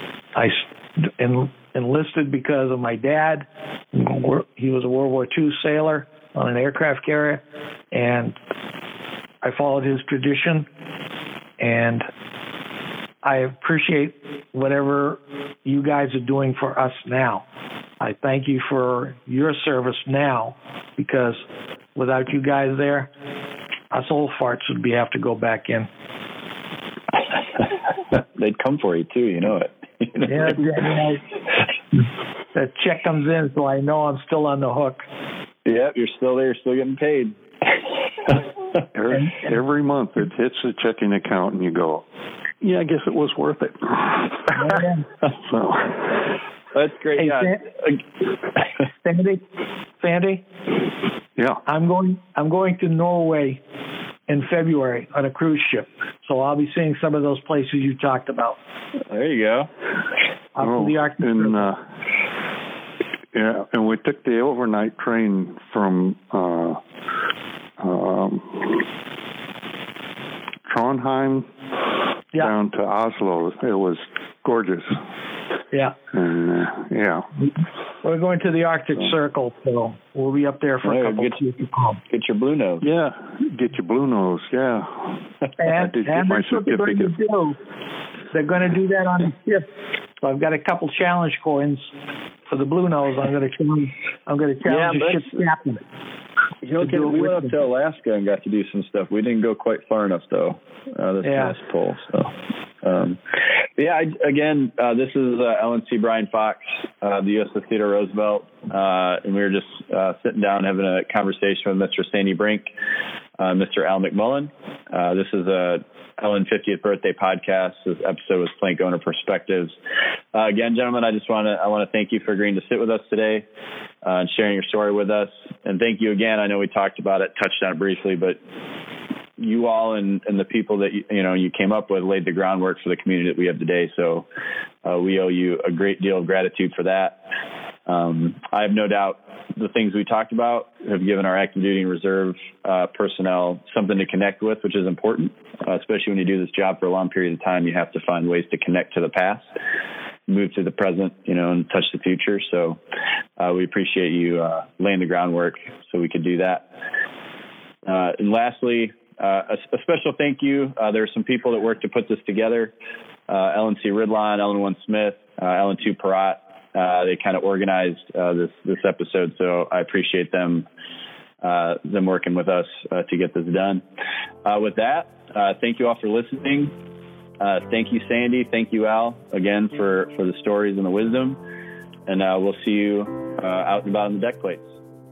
I enlisted because of my dad. He was a World War II sailor on an aircraft carrier, and I followed his tradition. And I appreciate whatever you guys are doing for us now. I thank you for your service now because without you guys there, us old farts would be have to go back in. They'd come for you too, you know it. yeah, yeah, that check comes in, so I know I'm still on the hook. Yep, you're still there, you're still getting paid. Every, every month it hits the checking account, and you go, "Yeah, I guess it was worth it." so that's great. Hey, yeah. Sandy, Sandy. Yeah. I'm going. I'm going to Norway in February on a cruise ship, so I'll be seeing some of those places you talked about. There you go. Up oh, the Arctic. And, uh, yeah, and we took the overnight train from uh, um, Trondheim yeah. down to Oslo. It was gorgeous. Yeah. And uh, yeah. We're going to the Arctic so. Circle, so we'll be up there for a couple get, of. Get your blue nose. Yeah, get your blue nose. Yeah. And, and that's what they're going to do. They're going to do that on the ship. So I've got a couple challenge coins for the blue nose. I'm going to challenge. I'm going to challenge yeah, the ship captain. You know, we went up to Alaska and got to do some stuff. We didn't go quite far enough though. Uh, this yeah. past pull. So. Um, yeah, I, again, uh, this is uh, LNC Bryan Fox, uh, the USS Theodore Roosevelt, uh, and we were just uh, sitting down having a conversation with Mr. Sandy Brink, uh, Mr. Al McMullen. this is a LN 50th birthday podcast. This episode was Plank Owner Perspectives. again, gentlemen, I just want to I want to thank you for agreeing to sit with us today and sharing your story with us. And thank you again. I know we talked about it, touched on it briefly, but you all and, and the people that you, you know you came up with laid the groundwork for the community that we have today. So uh, we owe you a great deal of gratitude for that. Um, I have no doubt the things we talked about have given our active duty and reserve uh, personnel something to connect with, which is important, uh, especially when you do this job for a long period of time. You have to find ways to connect to the past, move to the present, you know, and touch the future. So uh, we appreciate you uh, laying the groundwork so we could do that. Uh, and lastly, uh, a, a, special thank you. there are some people that worked to put this together. LNC Ridlon, LN One Smith, LN Two Parat, uh, they kind of organized uh, this this episode, so I appreciate them uh, them working with us uh, to get this done. Uh, with that, uh, thank you all for listening. Uh, thank you, Sandy. Thank you, Al, again for for the stories and the wisdom. And uh, we'll see you uh, out and about on the deck plates.